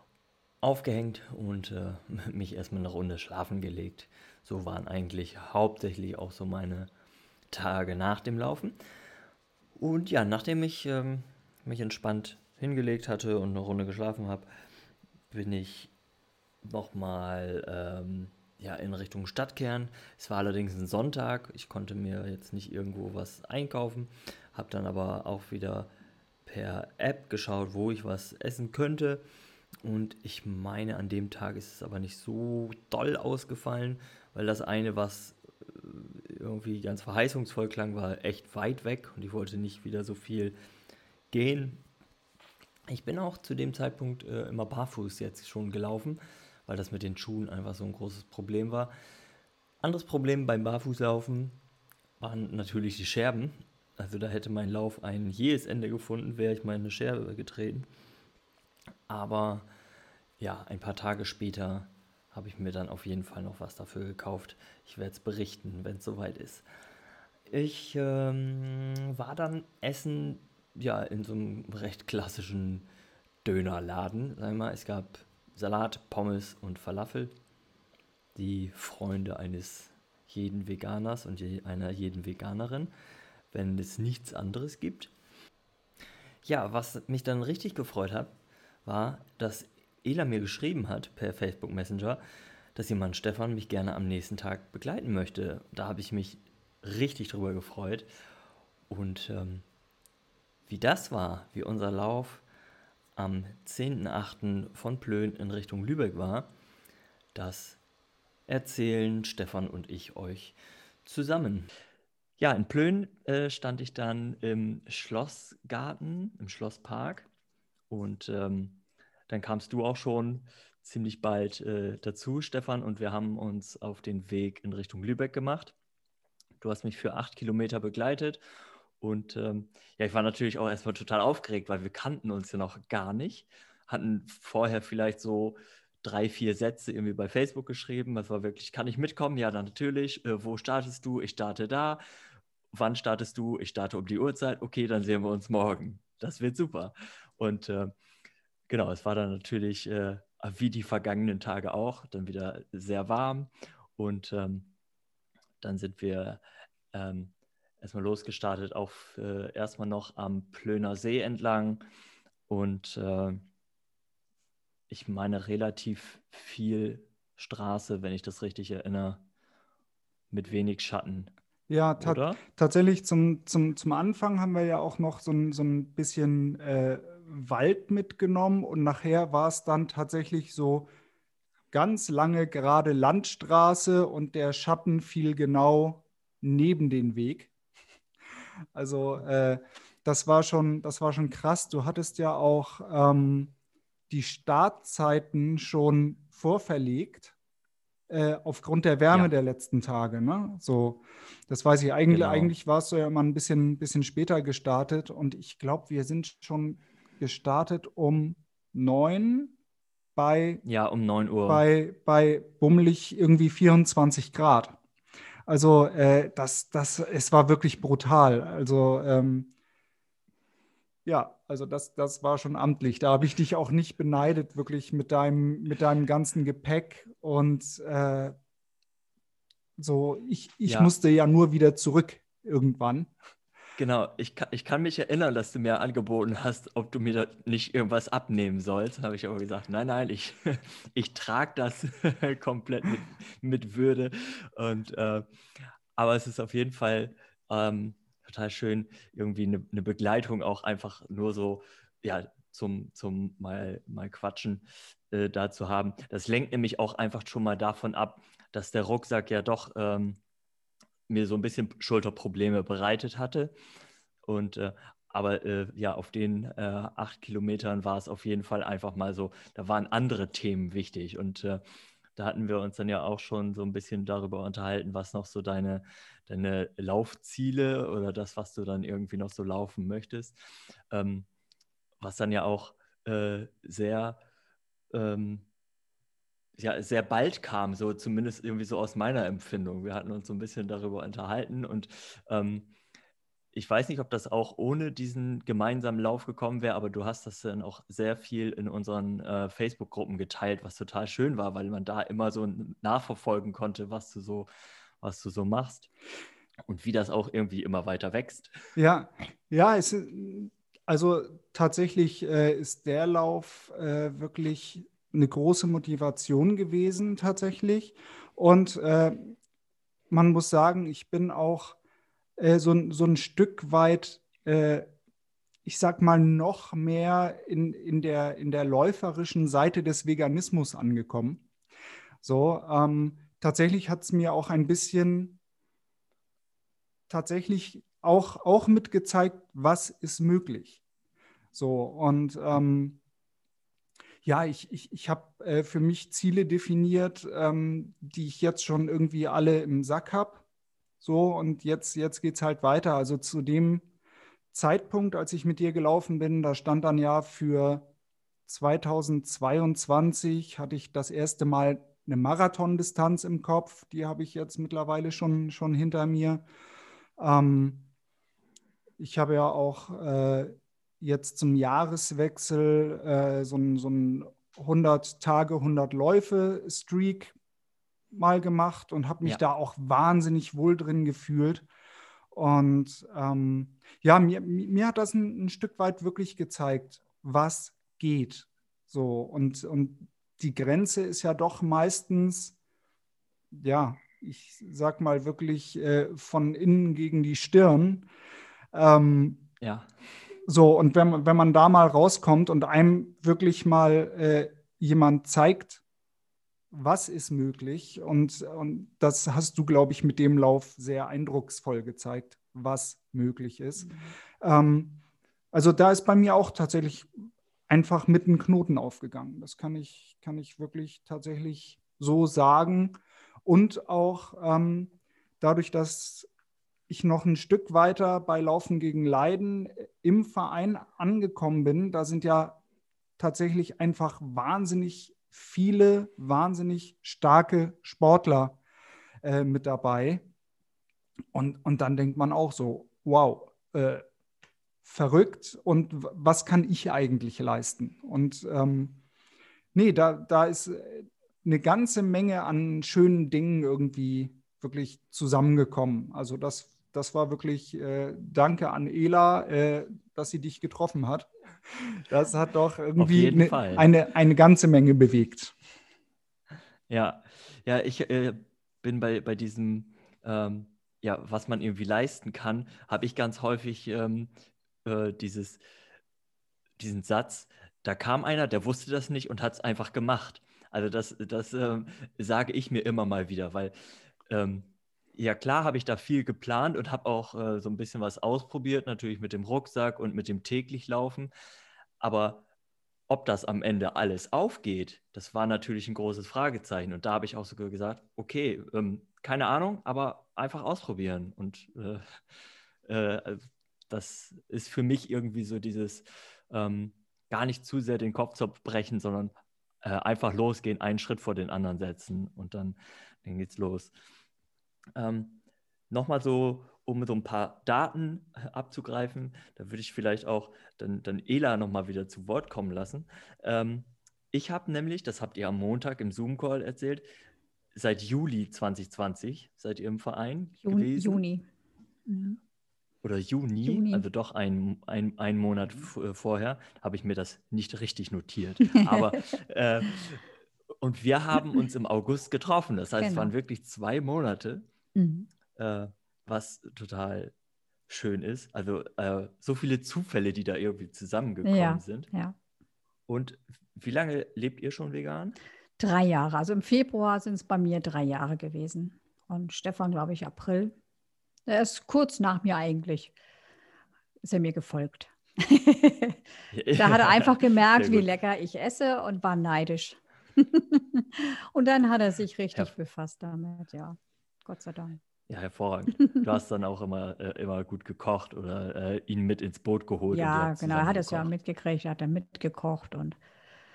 aufgehängt und äh, mich erstmal eine Runde schlafen gelegt. So waren eigentlich hauptsächlich auch so meine Tage nach dem Laufen. Und ja, nachdem ich ähm, mich entspannt hingelegt hatte und eine Runde geschlafen habe, bin ich nochmal ähm, ja, in Richtung Stadtkern. Es war allerdings ein Sonntag. Ich konnte mir jetzt nicht irgendwo was einkaufen. Habe dann aber auch wieder per App geschaut, wo ich was essen könnte. Und ich meine, an dem Tag ist es aber nicht so doll ausgefallen, weil das eine, was äh, irgendwie ganz verheißungsvoll klang, war echt weit weg und ich wollte nicht wieder so viel gehen. Ich bin auch zu dem Zeitpunkt äh, immer barfuß jetzt schon gelaufen, weil das mit den Schuhen einfach so ein großes Problem war. Anderes Problem beim Barfußlaufen waren natürlich die Scherben. Also da hätte mein Lauf ein jähes Ende gefunden, wäre ich mal in eine Scherbe getreten. Aber ja, ein paar Tage später habe ich mir dann auf jeden Fall noch was dafür gekauft. Ich werde es berichten, wenn es soweit ist. Ich ähm, war dann essen, ja, in so einem recht klassischen Dönerladen. Sag mal, es gab Salat, Pommes und Falafel. Die Freunde eines jeden Veganers und einer jeden Veganerin, wenn es nichts anderes gibt. Ja, was mich dann richtig gefreut hat, war, dass Ela mir geschrieben hat per Facebook Messenger, dass jemand Stefan mich gerne am nächsten Tag begleiten möchte. Da habe ich mich richtig drüber gefreut. Und ähm, wie das war, wie unser Lauf am 10.8. von Plön in Richtung Lübeck war, das erzählen Stefan und ich euch zusammen. Ja, in Plön äh, stand ich dann im Schlossgarten, im Schlosspark und ähm, dann kamst du auch schon ziemlich bald äh, dazu, Stefan, und wir haben uns auf den Weg in Richtung Lübeck gemacht. Du hast mich für acht Kilometer begleitet und ähm, ja, ich war natürlich auch erstmal total aufgeregt, weil wir kannten uns ja noch gar nicht, hatten vorher vielleicht so drei, vier Sätze irgendwie bei Facebook geschrieben. Das war wirklich, kann ich mitkommen? Ja, dann natürlich. Äh, wo startest du? Ich starte da. Wann startest du? Ich starte um die Uhrzeit. Okay, dann sehen wir uns morgen. Das wird super. Und äh, genau, es war dann natürlich äh, wie die vergangenen Tage auch, dann wieder sehr warm. Und ähm, dann sind wir ähm, erstmal losgestartet, auf äh, erstmal noch am Plöner See entlang. Und äh, ich meine relativ viel Straße, wenn ich das richtig erinnere, mit wenig Schatten. Ja, ta tatsächlich zum, zum, zum Anfang haben wir ja auch noch so ein, so ein bisschen äh, Wald mitgenommen und nachher war es dann tatsächlich so ganz lange gerade Landstraße und der Schatten fiel genau neben den Weg. Also äh, das war schon, das war schon krass. Du hattest ja auch ähm, die Startzeiten schon vorverlegt äh, aufgrund der Wärme ja. der letzten Tage. Ne? So, das weiß ich. Eigentlich, genau. eigentlich warst du ja immer ein bisschen, bisschen später gestartet und ich glaube, wir sind schon gestartet um neun bei, ja, um 9 Uhr. Bei, bei bummelig irgendwie 24 Grad. Also äh, das, das, es war wirklich brutal. Also ähm, ja, also das, das war schon amtlich. Da habe ich dich auch nicht beneidet, wirklich mit deinem, mit deinem ganzen Gepäck. Und äh, so, ich, ich ja. musste ja nur wieder zurück irgendwann. Genau, ich kann, ich kann mich erinnern, dass du mir angeboten hast, ob du mir nicht irgendwas abnehmen sollst. Habe ich aber gesagt, nein, nein, ich, ich trage das komplett mit, mit Würde. Und, äh, aber es ist auf jeden Fall ähm, total schön, irgendwie eine, eine, Begleitung auch einfach nur so, ja, zum, zum mal, mal quatschen äh, da zu haben. Das lenkt nämlich auch einfach schon mal davon ab, dass der Rucksack ja doch... Ähm, mir so ein bisschen Schulterprobleme bereitet hatte. Und äh, aber äh, ja, auf den äh, acht Kilometern war es auf jeden Fall einfach mal so, da waren andere Themen wichtig. Und äh, da hatten wir uns dann ja auch schon so ein bisschen darüber unterhalten, was noch so deine, deine Laufziele oder das, was du dann irgendwie noch so laufen möchtest. Ähm, was dann ja auch äh, sehr, ähm, ja, sehr bald kam, so zumindest irgendwie so aus meiner Empfindung. Wir hatten uns so ein bisschen darüber unterhalten und ähm, ich weiß nicht, ob das auch ohne diesen gemeinsamen Lauf gekommen wäre, aber du hast das dann auch sehr viel in unseren äh, Facebook-Gruppen geteilt, was total schön war, weil man da immer so nachverfolgen konnte, was du so, was du so machst und wie das auch irgendwie immer weiter wächst. Ja, ja, es, also tatsächlich äh, ist der Lauf äh, wirklich eine große Motivation gewesen, tatsächlich. Und äh, man muss sagen, ich bin auch äh, so, so ein Stück weit, äh, ich sag mal, noch mehr in, in, der, in der läuferischen Seite des Veganismus angekommen. So, ähm, tatsächlich hat es mir auch ein bisschen tatsächlich auch, auch mitgezeigt, was ist möglich. So, und ähm, ja, ich, ich, ich habe äh, für mich Ziele definiert, ähm, die ich jetzt schon irgendwie alle im Sack habe. So, und jetzt, jetzt geht es halt weiter. Also zu dem Zeitpunkt, als ich mit dir gelaufen bin, da stand dann ja für 2022 hatte ich das erste Mal eine Marathondistanz im Kopf. Die habe ich jetzt mittlerweile schon, schon hinter mir. Ähm, ich habe ja auch äh, jetzt zum Jahreswechsel äh, so ein, so ein 100 Tage, 100 Läufe Streak mal gemacht und habe mich ja. da auch wahnsinnig wohl drin gefühlt. Und ähm, ja, mir, mir hat das ein, ein, Stück weit wirklich gezeigt, was geht. So, und, und die Grenze ist ja doch meistens, ja, ich sag mal wirklich äh, von innen gegen die Stirn. Ähm, ja. So, und wenn, wenn man da mal rauskommt und einem wirklich mal äh, jemand zeigt, was ist möglich. Und, und das hast du, glaube ich, mit dem Lauf sehr eindrucksvoll gezeigt, was möglich ist. Mhm. Ähm, also da ist bei mir auch tatsächlich einfach mit einem Knoten aufgegangen. Das kann ich, kann ich wirklich tatsächlich so sagen. Und auch ähm, dadurch, dass ich noch ein Stück weiter bei Laufen gegen Leiden im Verein angekommen bin, da sind ja tatsächlich einfach wahnsinnig viele wahnsinnig starke Sportler äh, mit dabei. Und, und dann denkt man auch so, wow, äh, verrückt und was kann ich eigentlich leisten? Und ähm, nee, da, da ist eine ganze Menge an schönen Dingen irgendwie wirklich zusammengekommen. Also das, das war wirklich äh, Danke an Ela, äh, dass sie dich getroffen hat. Das hat doch irgendwie eine, eine, eine ganze Menge bewegt. Ja, ja, ich äh, bin bei, bei diesem, ähm, ja, was man irgendwie leisten kann, habe ich ganz häufig ähm, äh, dieses, diesen Satz, da kam einer, der wusste das nicht und hat es einfach gemacht. Also das, das ähm, sage ich mir immer mal wieder, weil ähm, ja klar habe ich da viel geplant und habe auch äh, so ein bisschen was ausprobiert, natürlich mit dem Rucksack und mit dem täglich Laufen. Aber ob das am Ende alles aufgeht, das war natürlich ein großes Fragezeichen. Und da habe ich auch sogar gesagt, okay, ähm, keine Ahnung, aber einfach ausprobieren. Und äh, äh, das ist für mich irgendwie so dieses ähm, gar nicht zu sehr den Kopf brechen, sondern äh, einfach losgehen, einen Schritt vor den anderen setzen und dann, dann geht's los. Ähm, Nochmal so, um so ein paar Daten abzugreifen, da würde ich vielleicht auch dann, dann Ela nochmal wieder zu Wort kommen lassen. Ähm, ich habe nämlich, das habt ihr am Montag im Zoom-Call erzählt, seit Juli 2020 seid ihr im Verein Juni, gewesen. Juni. Mhm. Oder Juni, Juni, also doch ein, ein, ein Monat äh, vorher, habe ich mir das nicht richtig notiert. Aber äh, und wir haben uns im August getroffen. Das heißt, genau. es waren wirklich zwei Monate. Mhm. Äh, was total schön ist. Also äh, so viele Zufälle, die da irgendwie zusammengekommen ja, sind. Ja. Und wie lange lebt ihr schon vegan? Drei Jahre. Also im Februar sind es bei mir drei Jahre gewesen. Und Stefan, glaube ich, April. Er ist kurz nach mir eigentlich. Ist er mir gefolgt. da hat er einfach gemerkt, wie lecker ich esse und war neidisch. Und dann hat er sich richtig ja. befasst damit, ja. Gott sei Dank. Ja, hervorragend. Du hast dann auch immer, äh, immer gut gekocht oder äh, ihn mit ins Boot geholt. Ja, genau. Er hat es ja mitgekriegt, er hat dann mitgekocht und